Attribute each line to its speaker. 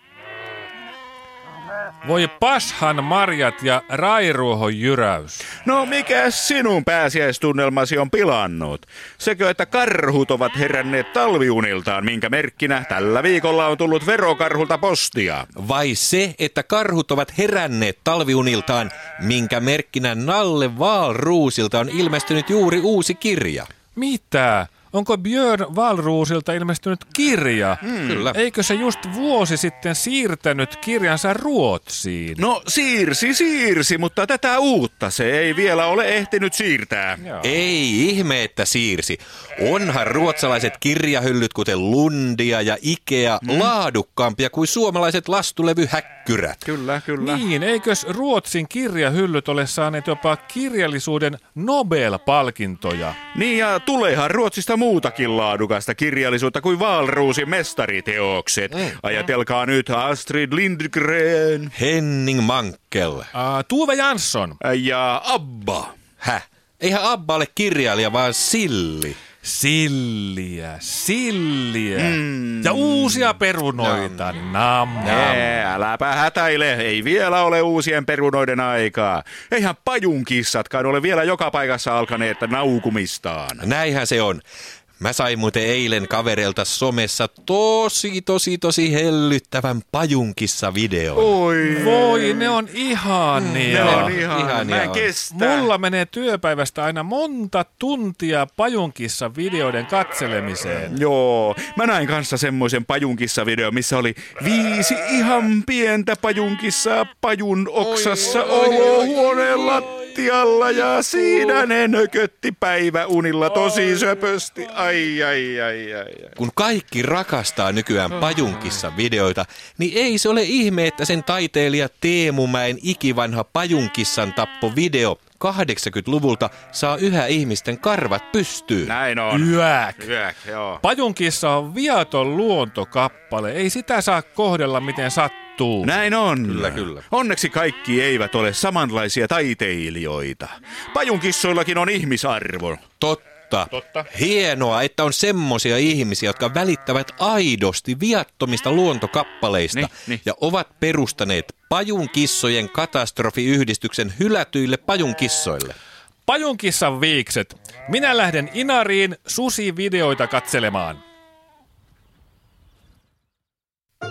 Speaker 1: Voi pashan marjat ja rairuohon jyräys.
Speaker 2: No mikä sinun pääsiäistunnelmasi on pilannut? Sekö, että karhut ovat heränneet talviuniltaan, minkä merkkinä tällä viikolla on tullut verokarhulta postia?
Speaker 3: Vai se, että karhut ovat heränneet talviuniltaan, minkä merkkinä Nalle Valruusilta on ilmestynyt juuri uusi kirja?
Speaker 1: Mitä? Onko Björn Valruusilta ilmestynyt kirja?
Speaker 3: Kyllä.
Speaker 1: Eikö se just vuosi sitten siirtänyt kirjansa Ruotsiin?
Speaker 2: No siirsi, siirsi, mutta tätä uutta se ei vielä ole ehtinyt siirtää.
Speaker 3: Ei ihme, että siirsi. Onhan ruotsalaiset kirjahyllyt, kuten Lundia ja Ikea, laadukkaampia kuin suomalaiset lastulevyhäkkyrät.
Speaker 2: Kyllä, kyllä.
Speaker 1: Niin, eikös Ruotsin kirjahyllyt ole saaneet jopa kirjallisuuden Nobel-palkintoja?
Speaker 2: Niin ja tuleehan Ruotsista muutakin laadukasta kirjallisuutta kuin Valruusin mestariteokset.
Speaker 3: Niin.
Speaker 2: Ajatelkaa nyt Astrid Lindgren
Speaker 3: Henning Mankel.
Speaker 1: Äh, Tuve Jansson.
Speaker 2: ja Abba.
Speaker 3: Häh? Eihän Abba ole kirjailija, vaan silli.
Speaker 1: Silliä, silliä. Mm. Ja uusia perunoita. Nam. nam.
Speaker 2: Ee, äläpä hätäile, ei vielä ole uusien perunoiden aikaa. Eihän pajun kissatkaan ole vielä joka paikassa alkaneet naukumistaan.
Speaker 3: Näinhän se on. Mä sain muuten eilen kavereilta somessa tosi, tosi, tosi hellyttävän pajunkissa videon.
Speaker 2: Oh. Oi,
Speaker 1: Voi, ne on ihania.
Speaker 2: ne on
Speaker 3: ihania
Speaker 2: ihan, mä en
Speaker 3: on.
Speaker 2: kestä.
Speaker 1: Mulla menee työpäivästä aina monta tuntia pajunkissa videoiden katselemiseen.
Speaker 2: Joo, mä näin kanssa semmoisen pajunkissa video, missä oli viisi ihan pientä pajunkissaa pajun oksassa olohuoneen lattialla ja siinä ne nökötti päiväunilla tosi söpösti. Ai, ai, ai, ai, ai.
Speaker 3: Kun kaikki rakastaa nykyään pajunkissa videoita, niin ei se ole ihme, että sen taiteilija Teemumäen ikivanha pajunkissan tappovideo 80-luvulta saa yhä ihmisten karvat pystyyn.
Speaker 2: Näin on.
Speaker 1: Yäk.
Speaker 2: Yök, joo.
Speaker 1: Pajunkissa on viaton luontokappale. Ei sitä saa kohdella miten sattuu.
Speaker 2: Näin on.
Speaker 3: Kyllä, kyllä.
Speaker 2: Onneksi kaikki eivät ole samanlaisia taiteilijoita. Pajunkissoillakin on ihmisarvo.
Speaker 3: Totta. Totta. Hienoa, että on semmoisia ihmisiä, jotka välittävät aidosti viattomista luontokappaleista
Speaker 2: Niin, niin.
Speaker 3: ja ovat perustaneet pajunkissojen katastrofiyhdistyksen hylätyille pajunkissoille.
Speaker 1: Pajunkissan viikset. Minä lähden Inariin susivideoita katselemaan.